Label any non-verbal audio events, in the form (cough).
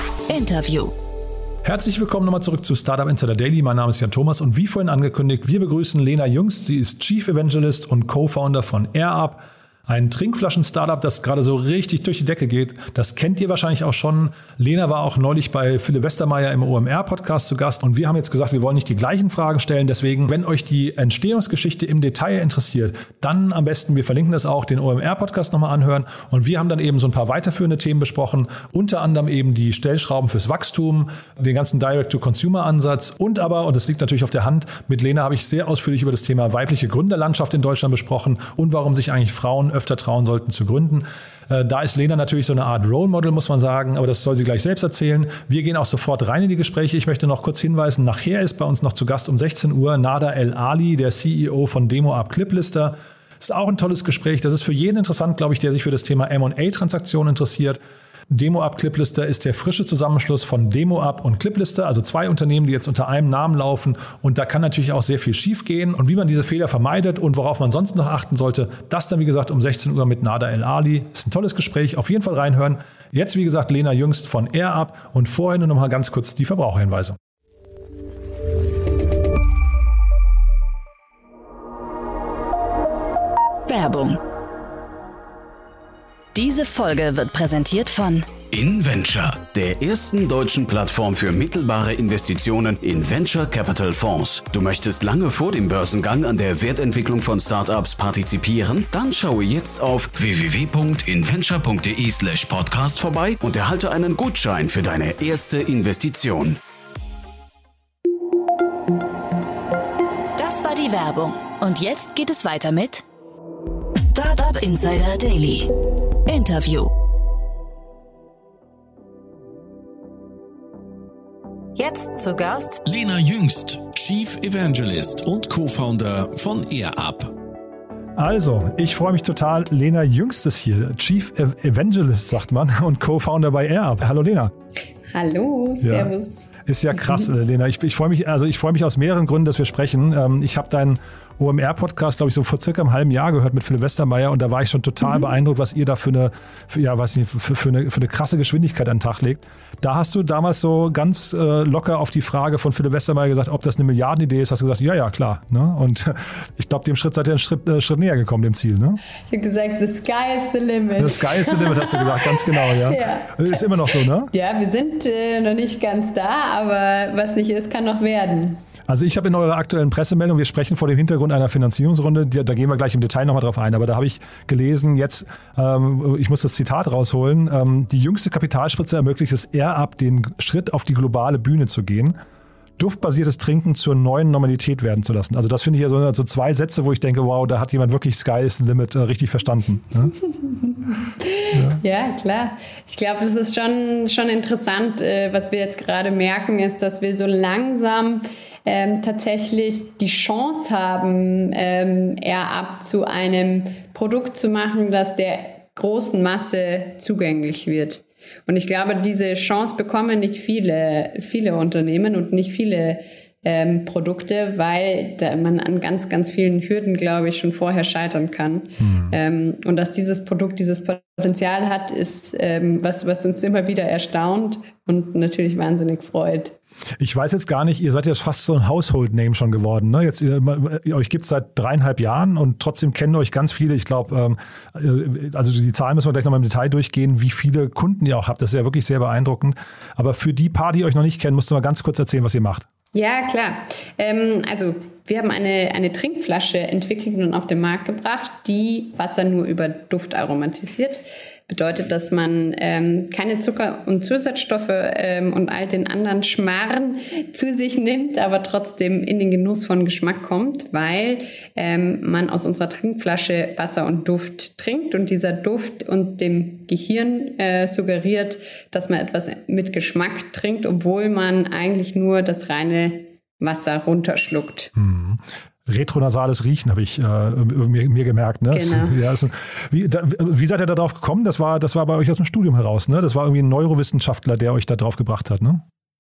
Interview. Herzlich willkommen nochmal zurück zu Startup Insider Daily. Mein Name ist Jan Thomas und wie vorhin angekündigt, wir begrüßen Lena Jüngst. Sie ist Chief Evangelist und Co-Founder von AirUp. Ein Trinkflaschen-Startup, das gerade so richtig durch die Decke geht. Das kennt ihr wahrscheinlich auch schon. Lena war auch neulich bei Philipp Westermeier im OMR-Podcast zu Gast und wir haben jetzt gesagt, wir wollen nicht die gleichen Fragen stellen. Deswegen, wenn euch die Entstehungsgeschichte im Detail interessiert, dann am besten, wir verlinken das auch, den OMR-Podcast nochmal anhören. Und wir haben dann eben so ein paar weiterführende Themen besprochen. Unter anderem eben die Stellschrauben fürs Wachstum, den ganzen Direct-to-Consumer-Ansatz und aber, und das liegt natürlich auf der Hand, mit Lena habe ich sehr ausführlich über das Thema weibliche Gründerlandschaft in Deutschland besprochen und warum sich eigentlich Frauen öfter trauen sollten zu gründen. Äh, da ist Lena natürlich so eine Art Role Model, muss man sagen, aber das soll sie gleich selbst erzählen. Wir gehen auch sofort rein in die Gespräche. Ich möchte noch kurz hinweisen, nachher ist bei uns noch zu Gast um 16 Uhr Nada El Ali, der CEO von Demo Up Cliplister. Ist auch ein tolles Gespräch. Das ist für jeden interessant, glaube ich, der sich für das Thema M&A-Transaktionen interessiert. DemoUp Cliplister ist der frische Zusammenschluss von DemoUp und Cliplister, also zwei Unternehmen, die jetzt unter einem Namen laufen. Und da kann natürlich auch sehr viel schiefgehen. Und wie man diese Fehler vermeidet und worauf man sonst noch achten sollte, das dann wie gesagt um 16 Uhr mit Nada El Ali. Ist ein tolles Gespräch, auf jeden Fall reinhören. Jetzt wie gesagt Lena Jüngst von AirUp und vorher nur noch mal ganz kurz die Verbraucherhinweise. Werbung diese Folge wird präsentiert von InVenture, der ersten deutschen Plattform für mittelbare Investitionen in Venture Capital Fonds. Du möchtest lange vor dem Börsengang an der Wertentwicklung von Startups partizipieren? Dann schaue jetzt auf www.inventure.de/slash podcast vorbei und erhalte einen Gutschein für deine erste Investition. Das war die Werbung. Und jetzt geht es weiter mit Startup Insider Daily. Interview. Jetzt zu Gast Lena Jüngst, Chief Evangelist und Co-Founder von AirUp. Also, ich freue mich total. Lena Jüngst ist hier, Chief Evangelist, sagt man, und Co-Founder bei AirUp. Hallo Lena. Hallo, Servus. Ja. Ist ja krass, mhm. (laughs) Lena. Ich, ich freue mich, also ich freue mich aus mehreren Gründen, dass wir sprechen. Ähm, ich habe deinen OMR-Podcast, glaube ich, so vor circa einem halben Jahr gehört mit Philipp Westermeier und da war ich schon total mhm. beeindruckt, was ihr da für eine, für, ja, weiß nicht, für, für, eine, für eine krasse Geschwindigkeit an den Tag legt. Da hast du damals so ganz äh, locker auf die Frage von Philipp Westermeier gesagt, ob das eine Milliardenidee ist, hast du gesagt, ja, ja, klar. Ne? Und (laughs) ich glaube, dem Schritt seid ihr einen Schritt, äh, Schritt näher gekommen, dem Ziel. Ne? Ich habe gesagt, the sky is the limit. The sky is the limit, hast du gesagt, ganz genau, ja. (laughs) ja. Ist immer noch so, ne? Ja, wir sind äh, noch nicht ganz da, aber was nicht ist, kann noch werden. Also ich habe in eurer aktuellen Pressemeldung, wir sprechen vor dem Hintergrund einer Finanzierungsrunde, da gehen wir gleich im Detail nochmal drauf ein, aber da habe ich gelesen, jetzt, ähm, ich muss das Zitat rausholen, ähm, die jüngste Kapitalspritze ermöglicht es eher ab, den Schritt auf die globale Bühne zu gehen duftbasiertes Trinken zur neuen Normalität werden zu lassen. Also das finde ich ja so, so, zwei Sätze, wo ich denke, wow, da hat jemand wirklich Sky is the Limit äh, richtig verstanden. Ne? (laughs) ja. ja. klar. Ich glaube, das ist schon, schon interessant. Äh, was wir jetzt gerade merken, ist, dass wir so langsam ähm, tatsächlich die Chance haben, ähm, eher ab zu einem Produkt zu machen, das der großen Masse zugänglich wird. Und ich glaube, diese Chance bekommen nicht viele, viele Unternehmen und nicht viele ähm, Produkte, weil man an ganz, ganz vielen Hürden, glaube ich, schon vorher scheitern kann. Hm. Ähm, und dass dieses Produkt dieses Potenzial hat, ist ähm, was, was uns immer wieder erstaunt und natürlich wahnsinnig freut. Ich weiß jetzt gar nicht, ihr seid jetzt fast so ein Household-Name schon geworden. Ne? Jetzt, ihr, euch gibt es seit dreieinhalb Jahren und trotzdem kennen euch ganz viele. Ich glaube, ähm, äh, also die Zahlen müssen wir gleich nochmal im Detail durchgehen, wie viele Kunden ihr auch habt. Das ist ja wirklich sehr beeindruckend. Aber für die paar, die euch noch nicht kennen, musst du mal ganz kurz erzählen, was ihr macht. Ja, klar. Ähm, also wir haben eine, eine Trinkflasche entwickelt und auf den Markt gebracht, die Wasser nur über Duft aromatisiert. Bedeutet, dass man ähm, keine Zucker und Zusatzstoffe ähm, und all den anderen Schmarren (laughs) zu sich nimmt, aber trotzdem in den Genuss von Geschmack kommt, weil ähm, man aus unserer Trinkflasche Wasser und Duft trinkt und dieser Duft und dem Gehirn äh, suggeriert, dass man etwas mit Geschmack trinkt, obwohl man eigentlich nur das reine Wasser runterschluckt. Hm retronasales Riechen, habe ich äh, mir, mir, gemerkt. Ne? Genau. (laughs) Ja, also, wie, da, wie, seid ihr da drauf gekommen? Das war, das war bei euch aus dem Studium heraus, ne? Das war irgendwie ein Neurowissenschaftler, der euch da drauf gebracht hat, ne?